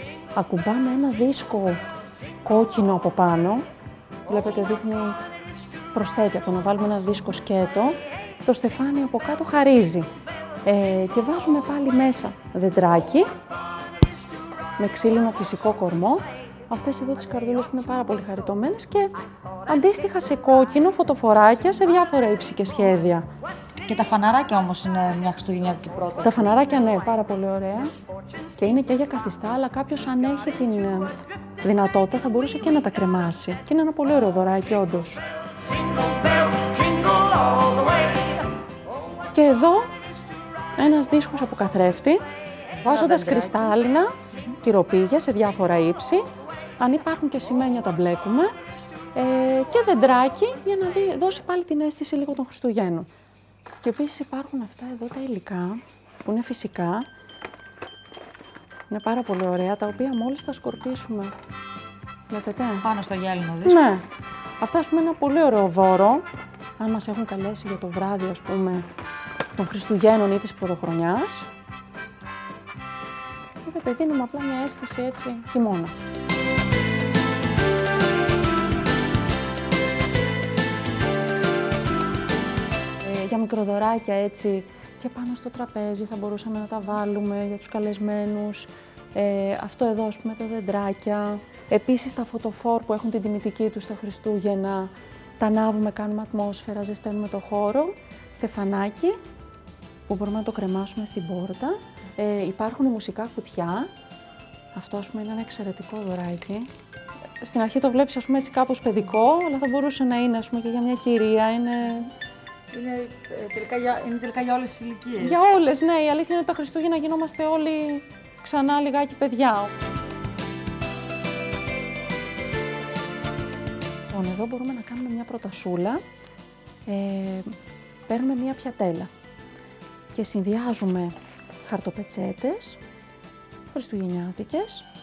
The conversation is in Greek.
Ακουμπάμε ένα δίσκο κόκκινο από πάνω. Βλέπετε δείχνει προσθέτει από το να βάλουμε ένα δίσκο σκέτο. Το στεφάνι από κάτω χαρίζει. Ε, και βάζουμε πάλι μέσα δεντράκι με ξύλινο φυσικό κορμό. Αυτές εδώ τις καρδούλες που είναι πάρα πολύ χαριτωμένες και αντίστοιχα σε κόκκινο φωτοφοράκια σε διάφορα ύψη και σχέδια. Και τα φαναράκια όμως είναι μια χριστουγεννιάτικη πρόταση. Τα φαναράκια, ναι, πάρα πολύ ωραία. Και είναι και για καθιστά, αλλά κάποιος αν έχει την ε, δυνατότητα θα μπορούσε και να τα κρεμάσει. Και είναι ένα πολύ ωραίο δωράκι, όντως. Και εδώ ένας δίσκος από καθρέφτη, βάζοντας κρυστάλλινα, τυροπήγια σε διάφορα ύψη. Αν υπάρχουν και σημαίνια τα μπλέκουμε. Ε, και δεντράκι για να δει- δώσει πάλι την αίσθηση λίγο των Χριστουγέννων. Και επίσης υπάρχουν αυτά εδώ τα υλικά που είναι φυσικά. Είναι πάρα πολύ ωραία, τα οποία μόλις τα σκορπίσουμε. Βλέπετε. Πάνω στο γυάλινο δίσκο. Ναι. Αυτά, ας πούμε, είναι ένα πολύ ωραίο δώρο. Αν μας έχουν καλέσει για το βράδυ, ας πούμε, των Χριστουγέννων ή της Πρωτοχρονιάς. Βλέπετε, δίνουμε απλά μια αίσθηση έτσι χειμώνα. Για μικροδωράκια έτσι και πάνω στο τραπέζι θα μπορούσαμε να τα βάλουμε για τους καλεσμένους. Ε, αυτό εδώ, ας πούμε, τα δεντράκια. Επίσης, τα φωτοφόρ που έχουν την τιμητική τους στα Χριστούγεννα, τα ανάβουμε, κάνουμε ατμόσφαιρα, ζεσταίνουμε το χώρο. Στεφανάκι, που μπορούμε να το κρεμάσουμε στην πόρτα. Ε, υπάρχουν μουσικά κουτιά. Αυτό, ας πούμε, είναι ένα εξαιρετικό δωράκι. Στην αρχή το βλέπεις, ας πούμε, έτσι κάπως παιδικό, αλλά θα μπορούσε να είναι, ας πούμε, και για μια κυρία. Είναι Είναι, ε, τελικά για, είναι τελικά για όλες τις ηλικίες. για όλες, ναι. Η αλήθεια είναι ότι τα Χριστούγεννα γινόμαστε όλοι ξανά λιγάκι παιδιά. Λοιπόν, εδώ μπορούμε να κάνουμε μια προτασούλα. Ε, παίρνουμε μια πιατέλα και συνδυάζουμε χαρτοπετσέτες, χριστουγεννιάτικες,